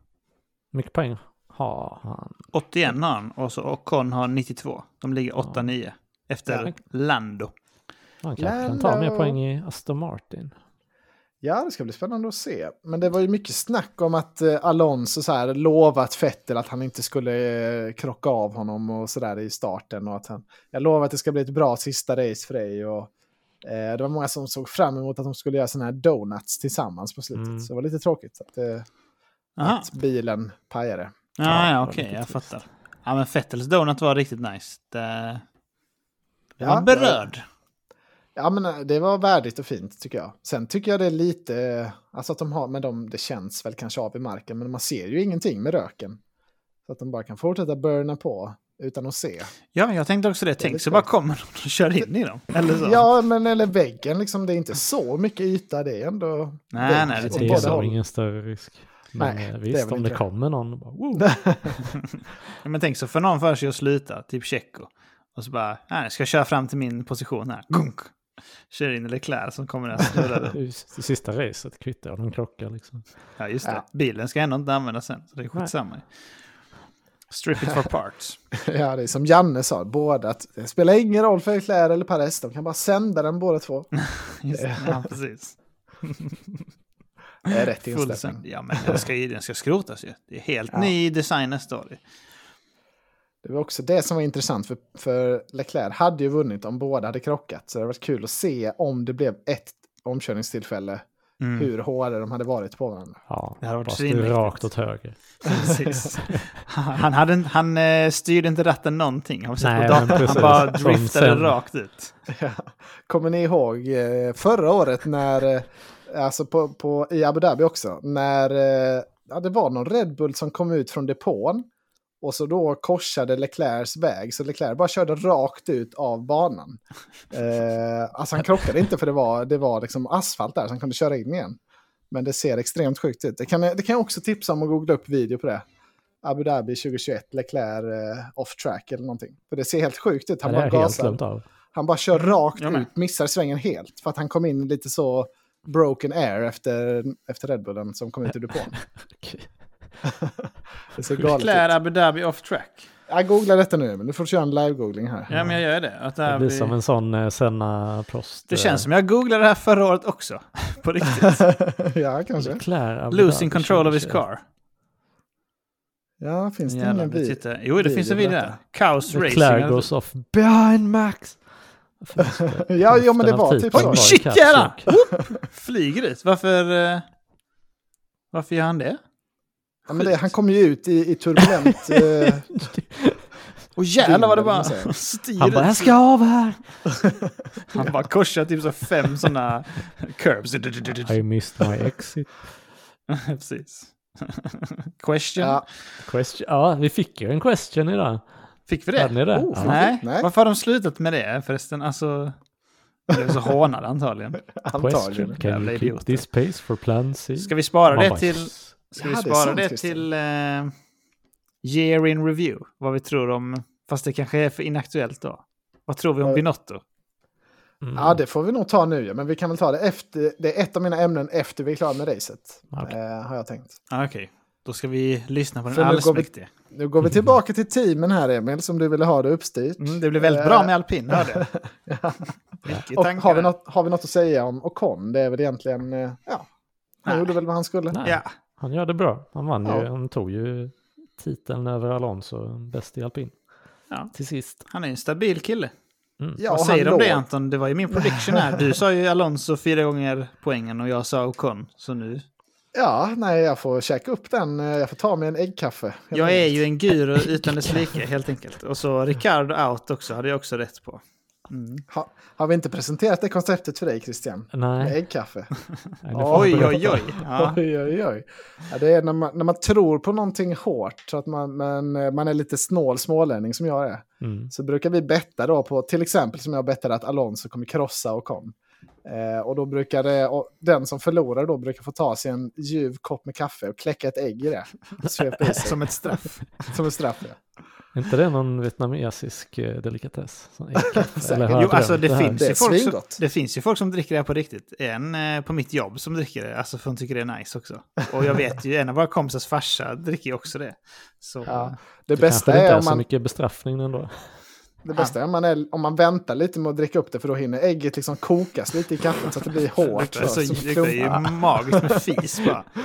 mycket poäng har han? 81 har han och så Ocon har 92. De ligger 8-9 efter Lando. Han kanske kan ta mer poäng i Aston Martin. Ja, det ska bli spännande att se. Men det var ju mycket snack om att eh, Alonso så här lovat Vettel att han inte skulle eh, krocka av honom och så där i starten. Och att han, jag lovar att det ska bli ett bra sista race för dig. Och, eh, det var många som såg fram emot att de skulle göra sådana här donuts tillsammans på slutet. Mm. Så det var lite tråkigt att, eh, Aha. att bilen pajade. Ja, det ja var Ah, okej, lite jag trist. fattar. Ja, men Fettels donut var riktigt nice. Det, det Ja, var berörd. Ja, men eh, det var värdigt och fint tycker jag. Sen tycker jag det är lite, eh, alltså att de har, men de, det känns väl kanske av i marken, men man ser ju ingenting med röken. Så att de bara kan fortsätta burna på utan att se. Ja, jag tänkte också det. Väldigt Tänk så bra. bara kommer någon och kör in i dem. Eller så. Ja, men eller väggen, liksom, det är inte så mycket yta, det är ändå... Nej, vägg nej, det åt Det båda är så håll. ingen större risk. Men E Nej, Nej, det är visst, väl om inte det det. kommer någon och bara wow. Ja, Men tänk så för någon för sig att sluta, typ Tjecko. Och så bara, nej, jag ska köra fram till min position här. Gunk! Kör in i Leclerc som kommer att snurra Det är runt. ju s- det sista racet kvittar jag någon klocka liksom. Ja, just det. Ja. Bilen ska ändå inte användas sen, så det är skitsamma. Strip it for parts. Ja, det är som Janne sa, båda. Att det spelar ingen roll för Leclerc eller Perez, de kan bara sända den båda två. Just det. Ja, precis. Det är rätt Full sen. inställning. Ja, men den ska, ju- den ska skrotas ju. Det är helt Ja. ny design nästa år. Det var också det som var intressant, för, för Leclerc hade ju vunnit om båda hade krockat. Så det hade varit kul att se om det blev ett omkörningstillfälle, Mm. hur hårda de hade varit på varandra. Ja, Det hade varit bara styr svinmäktigt. rakt åt höger. Precis. Han, hade, en- han eh, styrde inte ratten någonting. Har vi sett Nej, på datorn? men Han precis. bara Som driftade sen. rakt ut. Ja. Kommer ni ihåg eh, förra året när, eh, alltså på, på, i Abu Dhabi också, när eh, ja, det var någon Red Bull som kom ut från depån och så då korsade Leclercs väg, så Leclerc bara körde rakt ut av banan. Eh, alltså han krockade inte för det var, det var liksom asfalt där så han kunde köra in igen. Men det ser extremt sjukt ut. Det kan, det kan jag också tipsa om att googla upp video på det. Abu Dhabi 2021, Leclerc eh, off track eller någonting. För det ser helt sjukt ut. Ja, Han det har bara jag helt gasar. glömt av. Han bara kör rakt jag med. ut, missar svängen helt. För att han kom in lite så broken air efter, efter Red Bullen som kom ut ur depån. Okej. Det ser galet Leclerc ut. Abu Dhabi off track. Jag googlar detta nu, men du får köra en live-googling här. Ja, men jag gör det. Att Det här blir blir- som en sån eh, Senna Prost. Det eh, känns som jag googlade det här förra året också. På riktigt. ja, kanske. Leclerc, Abu Losing Dhabi control of his 2021. car. Ja, finns det Jävlar, ingen nu vid? tittar jag. Jo, det video finns en på video detta? där. Kaos Leclerc Racing. goes off behind Max. Ja, jo, men det Hälften av var typ titeln så. var i Shit, Catch jävlar! Lock. Flyger ut. Varför... eh, Varför gör han det? Ja, men det, han kom ju ut i, i turbulent... eh, Och jävlar vad det Vinner, bara vill man säga. styr Han bara, ut. jag ska av här! Han bara korsar typ så fem sådana curbs. I missed my exit. Precis. Question. ja, Question. Ja, vi fick ju en question idag. Fick vi det? Hade ni det? Oh, ja. fan. Nej. Nej. Varför har de slutat med det förresten? Alltså... Jag blev så hånad antagligen. antagligen. Question. Can Jävla you keep idioter. this space for plan C? Ska vi spara Man det bara, till... yes. Ska vi Ja, det är spara sant, det, Christer. till eh, year in review? Vad vi tror om... Fast det kanske är för inaktuellt då. Vad tror vi om Eh, Binotto? Mm. Ja, det får vi nog ta nu. ja, Men vi kan väl ta det efter. Det är ett av mina ämnen efter vi är klara med racet. Okej. Eh, har jag tänkt. Ah, Okej, då ska vi lyssna på den För nu går vi- allsmäktige. Nu går vi tillbaka till teamen här Emil, som du ville ha det uppstyrt. Mm, det blir väldigt bra med alpin, hörde jag. Mycket Och tankar har vi, där. något, har vi något att säga om Ocon? Det är väl egentligen, eh, ja, han Nej. gjorde väl vad han skulle. Nej, Ja, Han gör det bra. Han vann ju. Ja. Han tog ju titeln över Alonso, bäst i alpin. Ja. Till sist. han är en stabil kille. Mm. Ja, Vad han säger du om det låg. Anton? Det var ju min prediction här. Du sa ju Alonso fyra gånger poängen och jag sa Ocon. Så nu... Ja, nej, jag får käka upp den. eh, Jag får ta mig en äggkaffe. helt Jag är enkelt. ju en guru utan dess like helt enkelt. Och så Ricardo out också, hade jag också rätt på. Mm. Ha, har vi inte presenterat det konceptet för dig Christian? Med Nej. äggkaffe? nej det får Oj, inte oj, låta. oj. Ja. Oj, oj, oj. Ja, det är när man, när man tror på någonting hårt, så att man, men eh, man är lite snål smålänning som jag är. Mm. Så brukar vi betta då på, till exempel som jag bettade att Alonso kommer krossa och kom. Eh, och då brukar det, och den som förlorar då brukar få ta sig en ljuv kopp med kaffe och kläcka ett ägg i det. Svepa i sig. Som ett straff. Som en straff. ja. Är inte det någon vietnamesisk eh, delikatess? Sån äggkaffe? Eller har jag Jo, alltså drömt det här? finns, Det ju är folk som, svingott. det finns ju folk som dricker det här på riktigt. En eh, på mitt jobb som dricker det, alltså för hon tycker det är nice också. Och jag vet ju, en av våra kompisars farsa dricker ju också det. Så, Ja. Det, Det bästa kanske det inte är, är om så man, mycket bestraffning ändå. det bästa är, om, man är om man väntar lite med att dricka upp det för då hinner ägget liksom kokas lite i kaffet så att det blir hårt. Det är, så, så, som Alltså, det är ju klumpar. magiskt med fis bara.